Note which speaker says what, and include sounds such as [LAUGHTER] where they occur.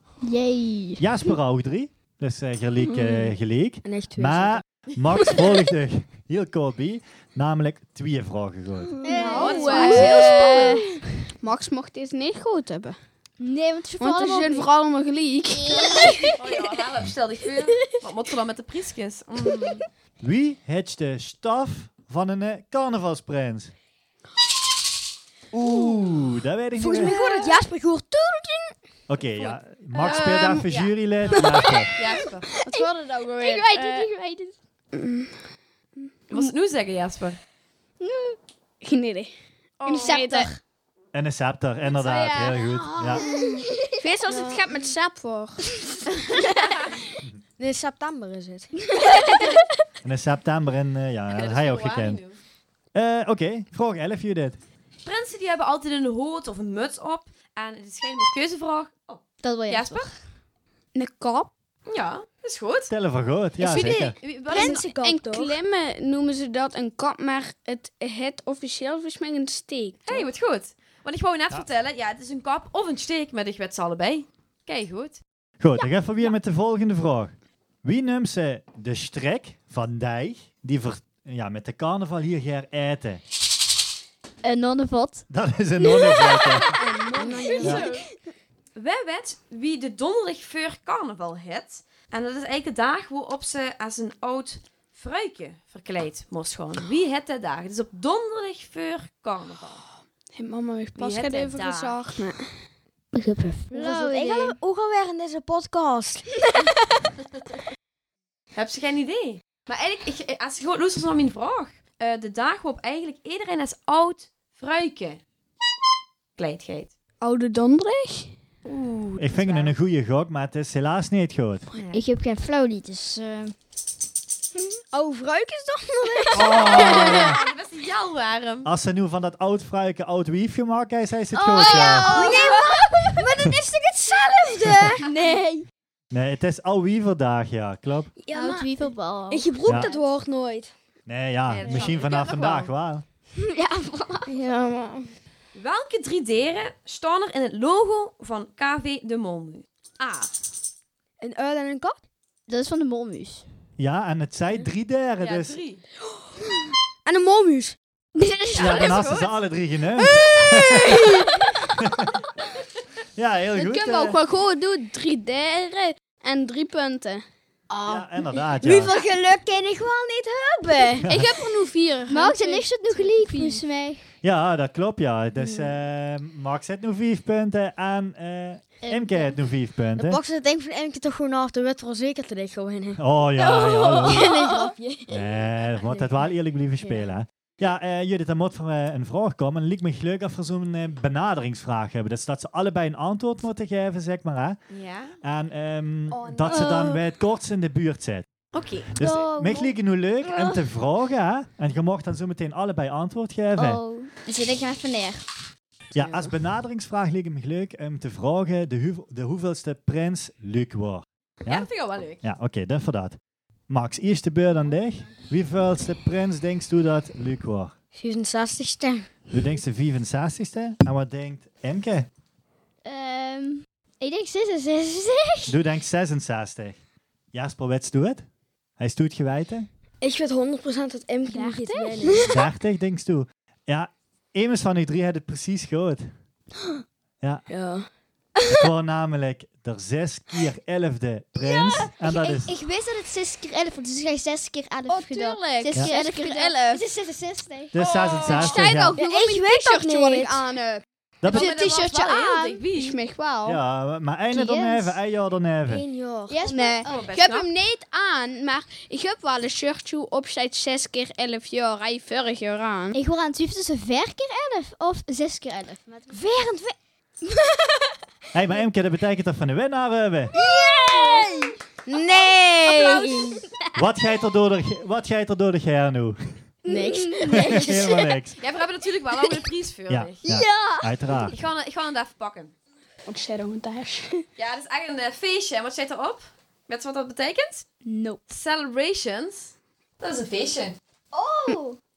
Speaker 1: Jee.
Speaker 2: Jasper ook drie. Dus eh, gelijk, eh, gelijk.
Speaker 3: En echt twee.
Speaker 2: Maar Max volgt er heel kort bij, namelijk twee vragen goed.
Speaker 1: Nou,
Speaker 4: Oh, dat is wel
Speaker 5: eh,
Speaker 4: echt heel
Speaker 5: Max mocht deze niet goed hebben.
Speaker 1: Nee, want ze
Speaker 5: Want er
Speaker 1: vallen
Speaker 5: zijn
Speaker 1: op-
Speaker 5: vooral nog gelijk.
Speaker 4: Oh ja, help, stel die voor. Wat moet er dan met de priesjes? Mm.
Speaker 2: Wie heeft de staf van een eh, carnavalsprins? Oeh, dat weet ik
Speaker 3: Volgens
Speaker 2: niet.
Speaker 3: mij
Speaker 2: echt.
Speaker 3: hoort het Jasper gehoord.
Speaker 2: Oké, ja. Max speelt
Speaker 5: Ehm,
Speaker 2: even
Speaker 5: ja.
Speaker 2: jurylid. Jasper.
Speaker 4: [LAUGHS] Jasper.
Speaker 5: Wat was het ook Eh,
Speaker 1: Ik weet het, ik weet
Speaker 3: Oh,
Speaker 1: het.
Speaker 4: Wat het nu zeggen, Jasper?
Speaker 5: Genedig. Oh,
Speaker 1: Een scepter.
Speaker 5: weet
Speaker 2: En een scepter, inderdaad.
Speaker 5: Oh, ja.
Speaker 2: Heel goed. Ja.
Speaker 5: ik. Weet zoals het gaat met sap voor.
Speaker 3: Nee, september is het.
Speaker 2: En in september en eh, [LAUGHS] ja, dat had je ook gekend. Eh, Oké, vraag 11 Judith.
Speaker 4: Prinsen die hebben altijd een hoed of een muts op. En het is geen keuzevraag. Oh,
Speaker 1: Dat wil je.
Speaker 4: Jasper?
Speaker 5: Een kop.
Speaker 4: Ja, is goed.
Speaker 2: Tellen van goed. Ja,
Speaker 5: Is jullie-
Speaker 2: zeker.
Speaker 4: Wie- wat is een-
Speaker 3: Prinsenkop,
Speaker 5: En
Speaker 3: toch?
Speaker 5: klimmen noemen ze dat een kop, maar het, het officieel volgens mij een steek.
Speaker 4: hey, wat goed. Want ik wou net
Speaker 2: Ja.
Speaker 4: vertellen, ja, het is een kap of een steek, maar ik weet ze allebei. Kijk goed.
Speaker 2: Goed, dan gaan we weer met de volgende vraag. Wie noemt ze de strek van dij die ver- ja, met de carnaval hier gaat eten? [LAUGHS]
Speaker 1: Een nonnenvot.
Speaker 2: Dat is een [LAUGHS] nonnenvletter.
Speaker 4: Zo. Wij weten wie de donderdag voor carnaval het. En dat is eigenlijk de dag waarop ze als een oud fruikje verkleed moest gaan. Wie het dat dag? Dus op donderdag voor carnaval.
Speaker 5: Hey, mama heeft pas
Speaker 4: hebt
Speaker 5: gaat
Speaker 4: het
Speaker 5: even
Speaker 4: daar?
Speaker 5: gezorgd. maar-
Speaker 1: Ik heb een
Speaker 3: Hoe ik al weer in deze podcast?
Speaker 4: Heb ze geen idee? Maar eigenlijk, ik, als je gewoon luistert naar mijn vraag. eh, de dag waarop eigenlijk iedereen als oud fruikje kleed gaat.
Speaker 5: Oude donderdag?
Speaker 4: Oeh,
Speaker 2: Ik vind het een goede gok, maar het is helaas niet [LAUGHS] goed.
Speaker 1: Ik heb geen flauw niet, dus... eh,
Speaker 3: [LAUGHS] Oh, Vruik is dat?
Speaker 2: [LAUGHS]
Speaker 4: Ja, Ah, dat was jou warm.
Speaker 2: Oh. Als ze nu van dat oud fruiken oud wiefje maken, is het goed. Oh, Ja.
Speaker 3: Oh,
Speaker 1: Oh,
Speaker 3: Nee, maar, maar dan is het hetzelfde?
Speaker 1: [LAUGHS] nee.
Speaker 2: Nee, het is oud wieverdag, ja, klopt.
Speaker 3: Ja,
Speaker 1: Oud
Speaker 3: maar
Speaker 1: wieverbal.
Speaker 3: ik gebruik
Speaker 2: Ja.
Speaker 3: dat woord nooit.
Speaker 2: Nee, ja,
Speaker 4: Nee, dat
Speaker 2: misschien
Speaker 4: kan- dat
Speaker 2: vanaf
Speaker 4: kan nog
Speaker 2: vandaag wel.
Speaker 3: Ja, maar...
Speaker 4: Welke drie deren staan er in het logo van KV De Molmu? A.
Speaker 3: Een uil en een kat?
Speaker 1: Dat is van de
Speaker 3: [LAUGHS]
Speaker 1: molmuus.
Speaker 2: Ja, en het zijn drie derde,
Speaker 4: Ja,
Speaker 2: dus...
Speaker 4: drie.
Speaker 3: En een molmuus.
Speaker 2: Ja,
Speaker 4: dat
Speaker 2: dan
Speaker 4: is
Speaker 2: hadden
Speaker 4: goed.
Speaker 2: ze alle drie genoemd. [LAUGHS] ja, heel
Speaker 5: Dat
Speaker 2: goed.
Speaker 5: kunnen
Speaker 2: eh.
Speaker 5: we ook wel gewoon doen. Drie deren en drie punten.
Speaker 2: Ja, inderdaad, ja.
Speaker 3: Hoeveel geluk kan ik wel niet hebben?
Speaker 5: Ik heb er nu vier.
Speaker 1: Maar ook, dan is het nog geliefd, volgens mij.
Speaker 2: Ja, dat klopt, ja. Dus eh Max heeft nu vijf punten en eh Imke heeft nu vijf
Speaker 3: Dan
Speaker 2: punten.
Speaker 3: pak ze het denk ik van één keer toch gewoon af. Dan werd wel zeker dat ik gewoon in.
Speaker 2: Oh ja, ja.
Speaker 3: [LAUGHS]
Speaker 2: hallo.
Speaker 3: Een grapje.
Speaker 2: Nee, dat moet dat wel eerlijk blijven spelen. hè. Ja, eh, Judith, dan moet van een vraag komen. En het lijkt me leuk als we zo'n eh, benaderingsvraag hebben. Dus dat ze allebei een antwoord moeten geven, zeg maar. Hè?
Speaker 4: Ja.
Speaker 2: En ehm,
Speaker 3: Oh, nee.
Speaker 2: dat ze dan bij het kortst in de buurt zit.
Speaker 4: Oké.
Speaker 2: Dus
Speaker 1: Oh,
Speaker 2: mij lijkt het nu leuk om te vragen. Hè? En je mag dan zo meteen allebei antwoord geven.
Speaker 1: Oh, dan zit ik maar even neer.
Speaker 2: Ja, als benaderingsvraag lijkt het me leuk om te vragen de, hoeve- de hoeveelste prins Luc was.
Speaker 4: Ja, dat vind ik wel leuk.
Speaker 2: Ja, oké, dat voor dat. Max, eerste beurt aan dich. Wieveelste prins denkst u dat Luc was?
Speaker 3: 64ste.
Speaker 2: U denkt de 64ste. En wat denkt Emke?
Speaker 1: Ehm, ik denk [LAUGHS] 66.
Speaker 2: Doe denkt 66. Jasper, wat doet het? Hij stoet geweten.
Speaker 3: Ik weet 100% dat M niet iets winnen.
Speaker 2: 30, denkst u. Ja, Emus van die drie had het precies goed.
Speaker 3: Ja.
Speaker 2: Het was namelijk de 6 keer 11e prins. En dat
Speaker 1: ik,
Speaker 2: is...
Speaker 1: ik wist dat het 6 keer 11 was, dus ik heb 6 keer 11
Speaker 5: Oh,
Speaker 1: gedaan.
Speaker 5: tuurlijk.
Speaker 1: 6
Speaker 5: Ja.
Speaker 1: keer 11
Speaker 5: keer
Speaker 1: gedaan.
Speaker 5: 11.
Speaker 1: Het is 66.
Speaker 2: De
Speaker 5: Ik sta
Speaker 2: 66,
Speaker 5: je
Speaker 2: ja.
Speaker 5: ook nog
Speaker 3: Ja,
Speaker 5: op mijn
Speaker 3: ik weet dat
Speaker 5: t-shirtje wat ik
Speaker 3: niet.
Speaker 5: aan heb.
Speaker 2: Dat
Speaker 1: Zit
Speaker 2: is-
Speaker 1: het
Speaker 4: Maar dat was
Speaker 1: t-shirtje
Speaker 4: wel heel
Speaker 1: aan?
Speaker 5: Ik
Speaker 4: dichtbij.
Speaker 5: mij wel.
Speaker 2: Ja, maar einde dan
Speaker 1: Yes.
Speaker 2: even, één jaar dan even.
Speaker 3: Eén jaar.
Speaker 1: Jasper?
Speaker 5: Nee.
Speaker 1: Oh,
Speaker 4: Oh,
Speaker 5: Ik
Speaker 4: best
Speaker 5: heb
Speaker 4: knap.
Speaker 5: hem niet aan, maar ik heb wel een shirtje op zijn 6 keer 11 jaar. Hij heeft vorig jaar aan.
Speaker 1: Ik hoor aan het twijfelen tussen 4 keer 11 of 6 keer 11. Oh. Maar het-
Speaker 2: Hé, hey, maar Emke, dat betekent dat we een winnaar hebben.
Speaker 3: Nee!
Speaker 2: Wat gaat er door de, wat gaat er door de geer nu?
Speaker 3: Niks.
Speaker 2: [LAUGHS] Helemaal niks.
Speaker 4: Ja, we hebben natuurlijk wel al een prijs voor.
Speaker 2: Ja,
Speaker 4: Ik
Speaker 2: ja, uiteraard.
Speaker 4: ga, ik ga hem even pakken.
Speaker 5: Ik zet hem thuis.
Speaker 4: Ja, dat is echt een eh, feestje. En wat staat erop? Weet je wat dat betekent?
Speaker 1: Nope.
Speaker 4: Celebrations. Dat is een feestje.
Speaker 1: [LAUGHS] Oh!